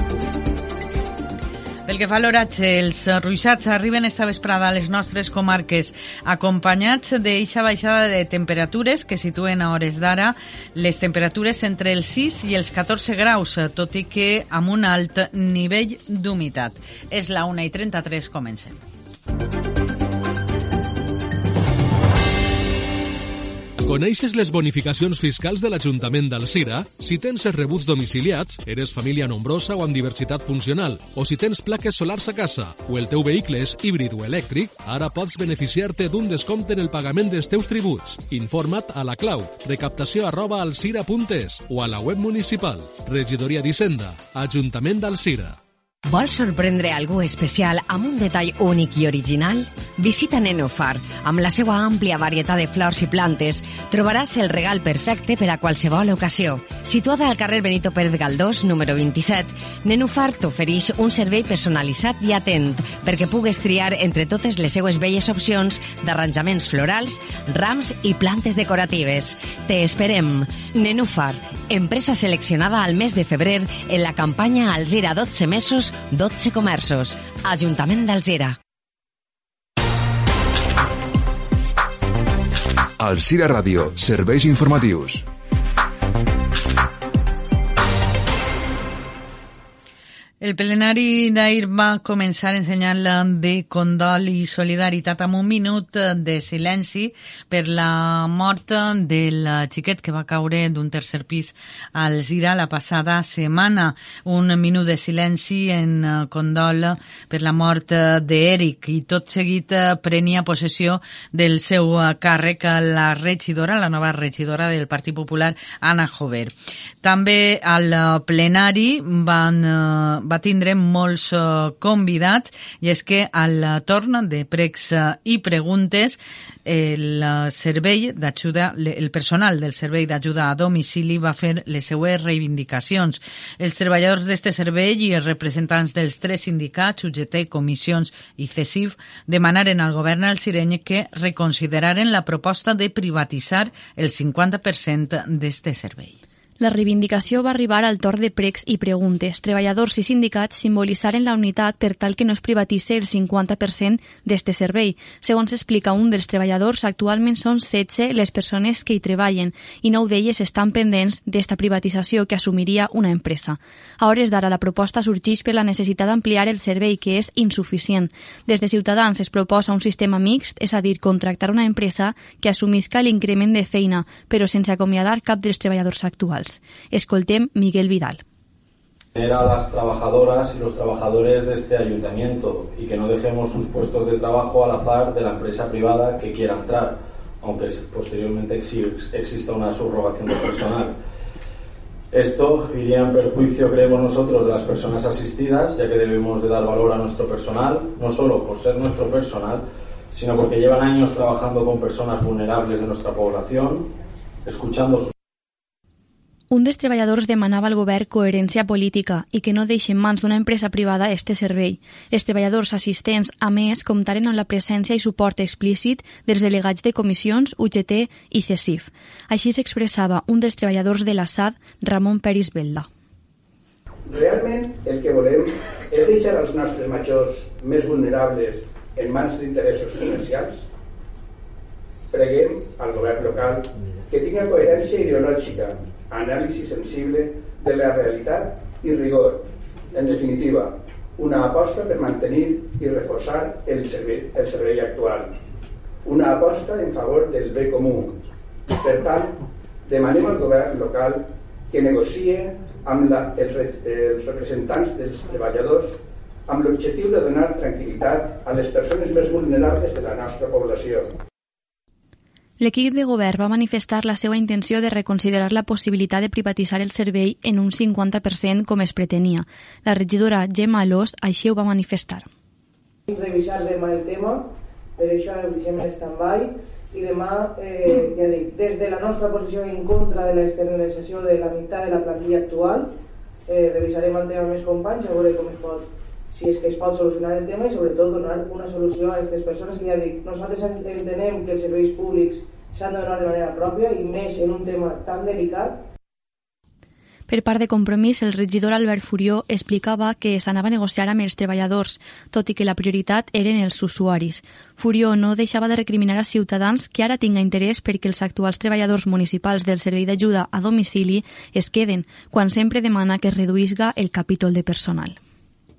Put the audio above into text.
Pel que fa a l'oratge, els ruixats arriben esta vesprada a les nostres comarques acompanyats d'eixa baixada de temperatures que situen a hores d'ara les temperatures entre els 6 i els 14 graus, tot i que amb un alt nivell d'humitat. És la 1 i 33, comencem. Coneixes les bonificacions fiscals de l'Ajuntament d'Alcira? Si tens els rebuts domiciliats, eres família nombrosa o amb diversitat funcional, o si tens plaques solars a casa, o el teu vehicle és híbrid o elèctric, ara pots beneficiar-te d'un descompte en el pagament dels teus tributs. Informa't a la clau recaptació arroba o a la web municipal. Regidoria d'Hisenda, Ajuntament d'Alcira. Vols sorprendre algú especial amb un detall únic i original? Visita Nenofar. Amb la seva àmplia varietat de flors i plantes, trobaràs el regal perfecte per a qualsevol ocasió. Situada al carrer Benito Pérez Galdós, número 27, Nenofar t'ofereix un servei personalitzat i atent perquè pugues triar entre totes les seues belles opcions d'arranjaments florals, rams i plantes decoratives. Te esperem. Nenofar, empresa seleccionada al mes de febrer en la campanya Alzira 12 mesos 12 comerços. Ajuntament d'Alzira. Alzira Ràdio, serveis informatius. El plenari d'ahir va començar ensenyant de condol i solidaritat amb un minut de silenci per la mort del xiquet que va caure d'un tercer pis al Gira la passada setmana. Un minut de silenci en condol per la mort d'Eric i tot seguit prenia possessió del seu càrrec la regidora, la nova regidora del Partit Popular, Anna Jover. També al plenari van va tindre molts uh, convidats i és que al torn de pregs uh, i preguntes el servei d'ajuda, el personal del servei d'ajuda a domicili va fer les seues reivindicacions. Els treballadors d'este servei i els representants dels tres sindicats, UGT, comissions i CESIF, demanaren al govern alcireny que reconsideraren la proposta de privatitzar el 50% d'este servei. La reivindicació va arribar al torn de pregs i preguntes. Treballadors i sindicats simbolitzaren la unitat per tal que no es privatitzi el 50% d'este servei. Segons explica un dels treballadors, actualment són 16 les persones que hi treballen i nou d'elles estan pendents d'esta privatització que assumiria una empresa. A hores d'ara, la proposta sorgeix per la necessitat d'ampliar el servei, que és insuficient. Des de Ciutadans es proposa un sistema mixt, és a dir, contractar una empresa que assumisca l'increment de feina, però sense acomiadar cap dels treballadors actuals. Escoltem Miguel Vidal. a las trabajadoras y los trabajadores de este ayuntamiento y que no dejemos sus puestos de trabajo al azar de la empresa privada que quiera entrar, aunque posteriormente exista una subrogación de personal. Esto iría en perjuicio, creemos nosotros, de las personas asistidas, ya que debemos de dar valor a nuestro personal, no solo por ser nuestro personal, sino porque llevan años trabajando con personas vulnerables de nuestra población, escuchando sus un dels treballadors demanava al govern coherència política i que no deixi en mans d'una empresa privada este servei. Els treballadors assistents, a més, comptaren amb la presència i suport explícit dels delegats de comissions, UGT i CESIF. Així s'expressava un dels treballadors de la SAD, Ramon Peris Belda. Realment el que volem és deixar els nostres majors més vulnerables en mans d'interessos comercials? Preguem al govern local que tinga coherència ideològica anàlisi sensible de la realitat i rigor. En definitiva, una aposta per mantenir i reforçar el servei, el servei actual. Una aposta en favor del bé comú. Per tant, demanem al govern local que negocie amb la, els, els representants dels treballadors amb l'objectiu de donar tranquil·litat a les persones més vulnerables de la nostra població. L'equip de govern va manifestar la seva intenció de reconsiderar la possibilitat de privatitzar el servei en un 50% com es pretenia. La regidora Gemma Alós així ho va manifestar. Revisar demà el tema, per això el deixem en stand-by i demà, eh, ja dic, des de la nostra posició en contra de l'externalització de la meitat de la plantilla actual, eh, revisarem el tema amb els companys a veure com es pot si és que es pot solucionar el tema i sobretot donar una solució a aquestes persones que ja dic, nosaltres entenem que els serveis públics s'han de donar de manera pròpia i més en un tema tan delicat per part de Compromís, el regidor Albert Furió explicava que s'anava a negociar amb els treballadors, tot i que la prioritat eren els usuaris. Furió no deixava de recriminar a Ciutadans que ara tinga interès perquè els actuals treballadors municipals del servei d'ajuda a domicili es queden, quan sempre demana que es reduïsga el capítol de personal.